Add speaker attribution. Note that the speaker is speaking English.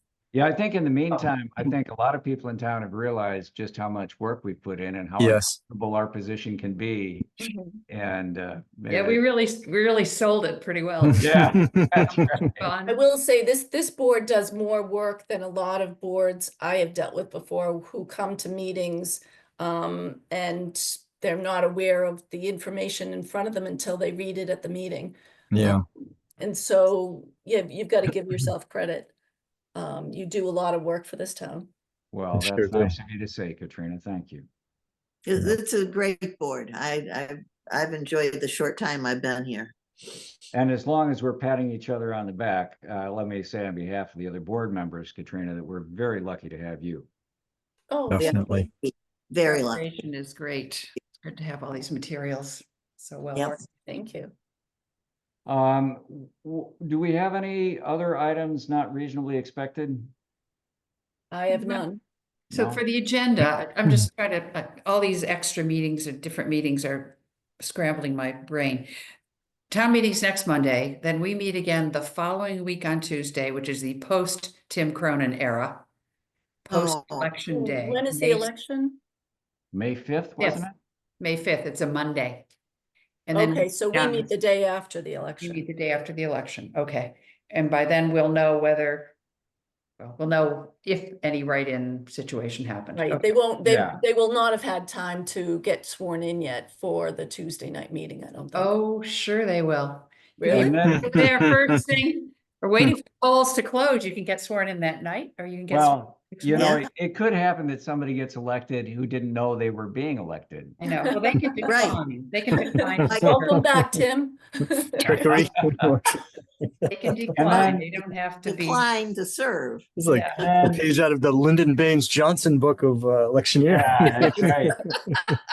Speaker 1: Yeah, I think in the meantime, I think a lot of people in town have realized just how much work we've put in and how
Speaker 2: yes.
Speaker 1: uncomfortable our position can be
Speaker 3: Mhm.
Speaker 1: and, uh.
Speaker 4: Yeah, we really, we really sold it pretty well.
Speaker 1: Oh, Yeah. that's right.
Speaker 3: I will say this, this board does more work than a lot of boards I have dealt with before who come to meetings. Um, and they're not aware of the information in front of them until they read it at the meeting.
Speaker 2: Yeah,
Speaker 3: And so, yeah, you've got to give
Speaker 1: Mm-hmm.
Speaker 3: yourself credit. Um, you do a lot of work for this town.
Speaker 1: Well,
Speaker 2: Sure
Speaker 1: that's
Speaker 2: do.
Speaker 1: nice of you to say, Katrina, thank you.
Speaker 5: It- It's a great board. I, I, I've enjoyed the short time I've been here.
Speaker 1: And as long as we're patting each other on the back, uh, let me say on behalf of the other board members, Katrina, that we're very lucky to have you.
Speaker 3: Oh, yeah.
Speaker 2: definitely.
Speaker 5: Very long.
Speaker 4: Preparation Is great. It's good to have all these materials. So well,
Speaker 5: Yep.
Speaker 4: worth it.
Speaker 3: Thank you.
Speaker 1: Um, w- w- do we have any other items not reasonably expected?
Speaker 3: I have
Speaker 4: Mhm.
Speaker 3: none.
Speaker 4: so
Speaker 1: No?
Speaker 4: for the agenda, I- I'm just trying to, uh, all these extra meetings or different meetings are scrambling my brain. Town meeting's next Monday, then we meet again the following week on Tuesday, which is the post Tim Cronin era. Post
Speaker 5: Oh.
Speaker 4: election day.
Speaker 3: When is the
Speaker 4: May-
Speaker 3: election?
Speaker 1: May fifth,
Speaker 4: Yes.
Speaker 1: wasn't it?
Speaker 4: May fifth, it's a Monday. And then
Speaker 3: Okay, so we
Speaker 4: done.
Speaker 3: meet the day after the
Speaker 4: You
Speaker 3: election.
Speaker 4: meet the day after the election, okay. And by then we'll know whether, well, we'll know if any write-in situation happened.
Speaker 3: Right,
Speaker 4: Okay.
Speaker 3: they won't, they,
Speaker 1: Yeah.
Speaker 3: they will not have had time to get sworn in yet for the Tuesday night meeting, I don't think.
Speaker 4: Oh, sure they will.
Speaker 3: Really?
Speaker 1: And then-
Speaker 4: There first thing, we're waiting for polls to close. You can get sworn in that night or you can get. sworn
Speaker 1: Well,
Speaker 4: next
Speaker 1: you know,
Speaker 4: month.
Speaker 1: it- it could happen that somody gets elected who didn't know they were being elected.
Speaker 4: I know, well, they can
Speaker 5: Right.
Speaker 4: decline, they can decline.
Speaker 5: Like-
Speaker 3: Welcome
Speaker 4: sure.
Speaker 3: back, Tim.
Speaker 2: Trickery.
Speaker 4: They can decline,
Speaker 1: then-
Speaker 4: they don't have to be.
Speaker 5: Declined to serve.
Speaker 2: It's like a
Speaker 1: And-
Speaker 2: page out of the Lyndon Baines Johnson book of uh, electioneer.
Speaker 1: Yeah, that's right.